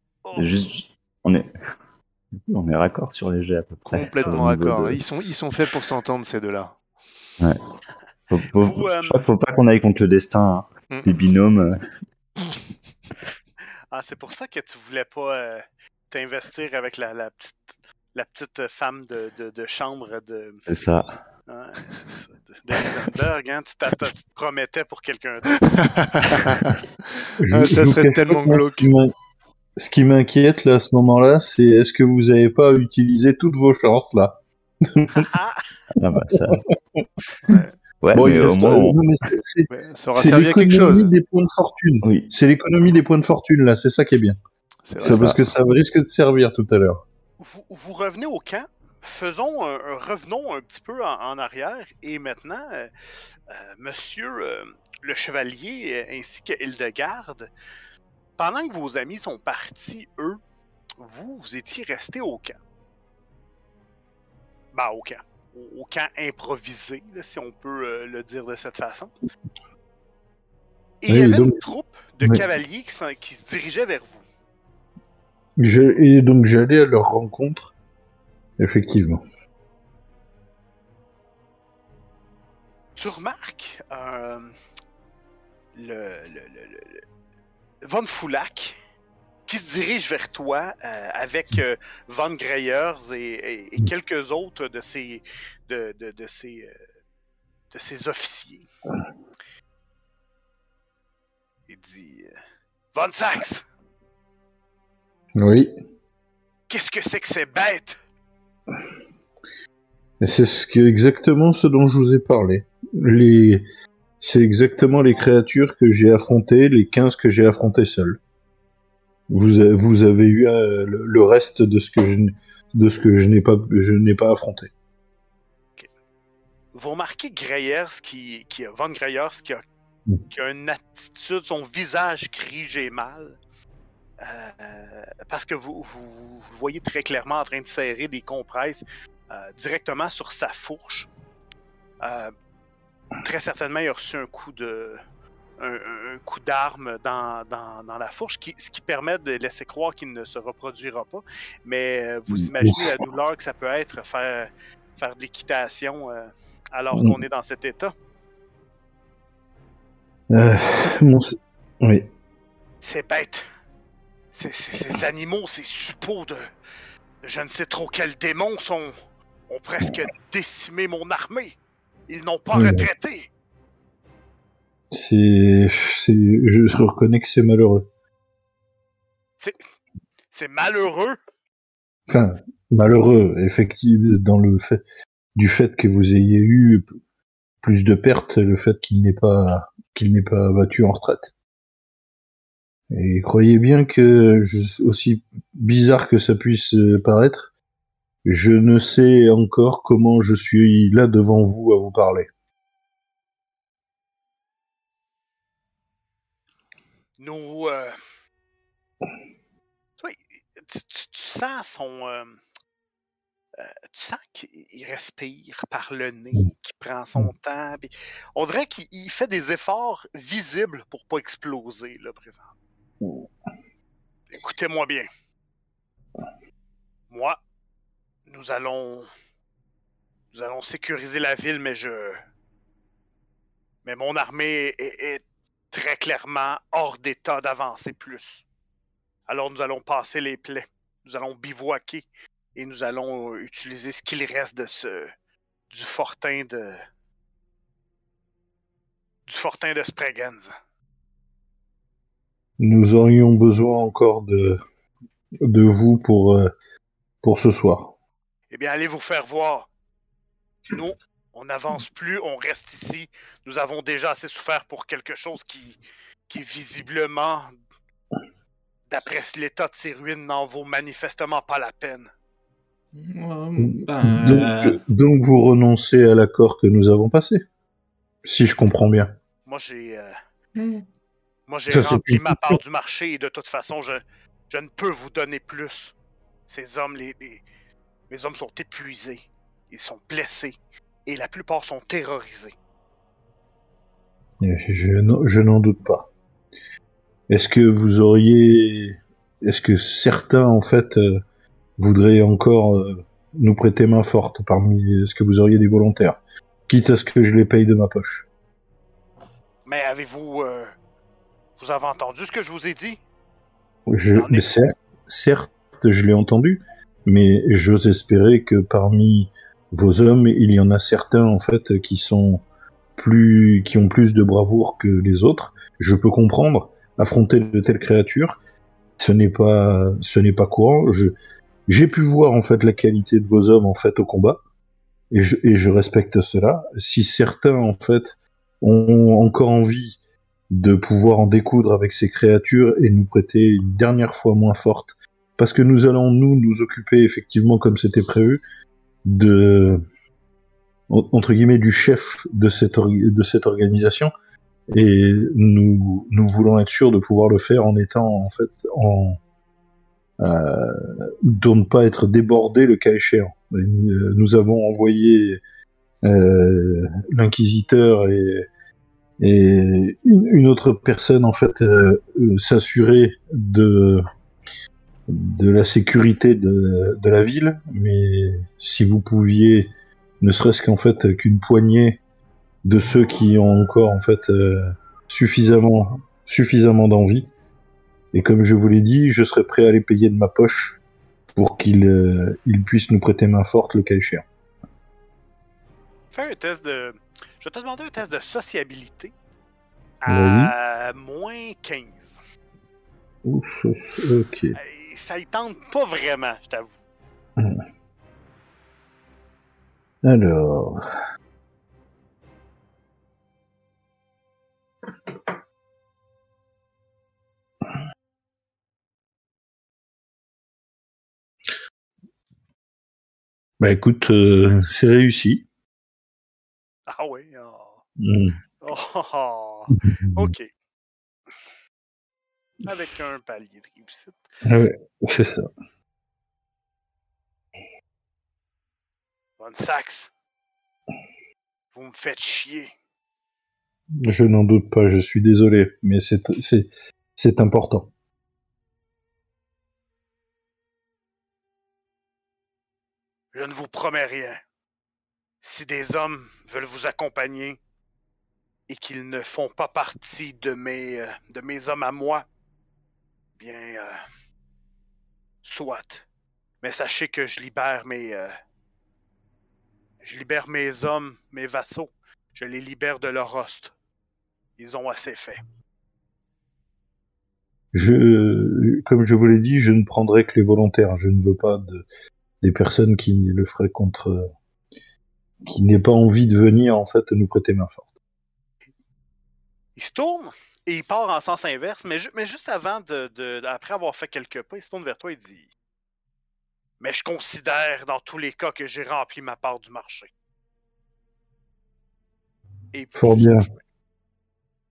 oh. Juste, on est, on est raccord sur les jets à peu près. Complètement de- Ils, sont, ils sont faits pour s'entendre ces deux-là. Faut, faut- Vous, euh, je crois qu'il faut pas qu'on aille contre le destin. hein. Mm. Les binômes. euh, Ah, c'est pour ça que tu voulais pas euh, t'investir avec la, la petite, la petite femme de, de, de chambre de, C'est ça. hein, c'est ça, de, hein, tu, te promettais pour quelqu'un d'autre. Ah, ça serait tellement glauque. Ce qui m'in- ce qui m'inquiète là à ce moment-là, c'est est-ce que vous n'avez pas utilisé toutes vos chances là? Ah, Ah bah ça. Ouais, Bon, mais il au reste- moins, on- non, mais c'est- c'est- Ouais, ça aura c'est servi à quelque l'économie chose. des points de fortune. oui. C'est l'économie des points de fortune là, c'est ça qui est bien. C'est parce que ça risque de servir tout à l'heure. vous, vous revenez au camp. Faisons un, un- revenons un petit peu en, en arrière et maintenant, euh, euh, Monsieur euh, le Chevalier euh, ainsi que Hildegarde, pendant que vos amis sont partis, eux, vous, vous étiez restés au camp. Ben, au camp. Au, au camp improvisé, là, si on peut euh, le dire de cette façon. Et il y avait donc- une troupe de Oui. cavaliers qui, se dirigeait vers vous. Je- et donc j'allais à leur rencontre, effectivement. tu remarques euh, le, le, le, le- le- Von Foulac qui se dirige vers toi euh, avec euh, Von Greyers et, et- et quelques autres de ses, de, de, de ses, euh, de ses officiers. Il dit euh, Von Sax, Oui. qu'est-ce que c'est que ces bêtes? C'est ce que, exactement ce dont je vous ai parlé. Les... C'est exactement les créatures que j'ai affrontées, les 15 que j'ai affrontées seul. Vous, a- vous avez eu euh, le, le reste de ce que je, n- de ce que je n'ai pas, je n'ai pas affronté. Vous remarquez Greyers qui, qui Von Greyers qui a Mm. qui a une attitude, son visage crie j'ai mal. Euh, parce que vous, vous, vous le voyez très clairement en train de serrer des compresses euh, directement sur sa fourche. Très certainement, il a reçu un coup de un, un coup d'arme dans, dans, dans la fourche, qui, ce qui permet de laisser croire qu'il ne se reproduira pas. Mais euh, vous Mm. imaginez la douleur que ça peut être faire, faire de l'équitation euh, alors Mm. qu'on est dans cet état. Euh, mon... Oui. C'est bête. Ces, ces- ces animaux, ces suppôts de, de je ne sais trop quels démons sont, ont presque décimé mon armée. Ils n'ont pas Mm. retraité. C'est, c'est, je reconnais que c'est malheureux. C'est, c'est malheureux? Enfin, malheureux, effectivement, dans le fait, du fait que vous ayez eu plus de pertes, le fait qu'il n'ait pas, qu'il n'ait pas battu en retraite. Et croyez bien que, aussi bizarre que ça puisse euh, paraître, je ne sais encore comment je suis là devant vous à vous parler. Nous. euh, tu, vois, tu- tu- tu sens son. euh, euh, tu sens qu'il respire par le nez, qu'il prend son temps. puis on dirait qu'il il fait des efforts visibles pour pas exploser, là, présent. Écoutez-moi bien. Moi, nous allons. Nous allons sécuriser la ville, mais je. Mais mon armée est, est très clairement hors d'état d'avancer plus. Alors nous allons passer les plaies. Nous allons bivouaquer et nous allons euh, utiliser ce qu'il reste de ce. du fortin de. du fortin de. Nous aurions besoin encore de, de vous pour, euh, pour ce soir. Eh bien, allez vous faire voir. Nous, on n'avance plus, on reste ici. Nous avons déjà assez souffert pour quelque chose qui, qui visiblement, d'après l'état de ces ruines, n'en vaut manifestement pas la peine. Ben, Donc, donc vous renoncez à l'accord que nous avons passé, si je comprends bien. Moi, j'ai, euh, Hmm. moi, j'ai Ça, rempli ma part du marché et de toute façon, je, je ne peux vous donner plus. Ces hommes, les, les, les hommes sont épuisés, ils sont blessés et la plupart sont terrorisés. Je, n'en- je n'en doute pas. Est-ce que vous auriez, est-ce que certains en fait euh, voudraient encore euh, nous prêter main forte parmi, est-ce que vous auriez des volontaires, quitte à ce que je les paye de ma poche Mais avez-vous, euh, vous avez entendu ce que je vous ai dit? Je, ai- certes, certes, je l'ai entendu, mais j'ose espérer que parmi vos hommes, il y en a certains en fait qui sont plus, qui ont plus de bravoure que les autres. Je peux comprendre. Affronter de telles créatures, ce n'est pas, ce n'est pas courant. Je, j'ai pu voir en fait la qualité de vos hommes en fait au combat, et je, et je respecte cela. Si certains en fait ont encore envie de pouvoir en découdre avec ces créatures et nous prêter une dernière fois moins forte, parce que nous allons nous nous occuper effectivement comme c'était prévu de en- entre guillemets du chef de cette de cette organisation et nous nous voulons être sûrs de pouvoir le faire en étant en fait en euh, de ne pas être débordé le cas échéant. Euh, nous avons envoyé euh, l'inquisiteur et et une, une autre personne en fait euh, euh, s'assurer de de la sécurité de, de la ville, mais si vous pouviez, ne serait-ce qu'en fait qu'une poignée de ceux qui ont encore en fait euh, suffisamment suffisamment d'envie, et comme je vous l'ai dit, je serais prêt à les payer de ma poche pour qu'ils euh, ils puissent nous prêter main forte le cas échéant. Fais un test de. Je vais te demander un test de sociabilité à moins 15. Ouf, ok. Ça y tente pas vraiment, je t'avoue. Alors. Bah écoute, euh, c'est réussi. Ah oui. ah. Hmm. Oh, oh, oh. ok. Avec un palier de réussite. Ah ouais, c'est ça. Von Sax, vous me faites chier. Je n'en doute pas, je suis désolé, mais c'est important. Je ne vous promets rien. Si des hommes veulent vous accompagner et qu'ils ne font pas partie de mes, euh, de mes hommes à moi, bien, euh, soit. Mais sachez que je libère mes, euh, je libère mes hommes, mes vassaux. Je les libère de leur host. Ils ont assez fait. Je, comme je vous l'ai dit, je ne prendrai que les volontaires. Je ne veux pas de, des personnes qui le feraient contre, qui n'aient pas envie de venir en fait nous prêter main forte. Il se tourne et il part en sens inverse, mais, ju- mais juste avant de, de- après avoir fait quelques pas, il se tourne vers toi et dit Mais je considère dans tous les cas que j'ai rempli ma part du marché. Et puis, Fort bien.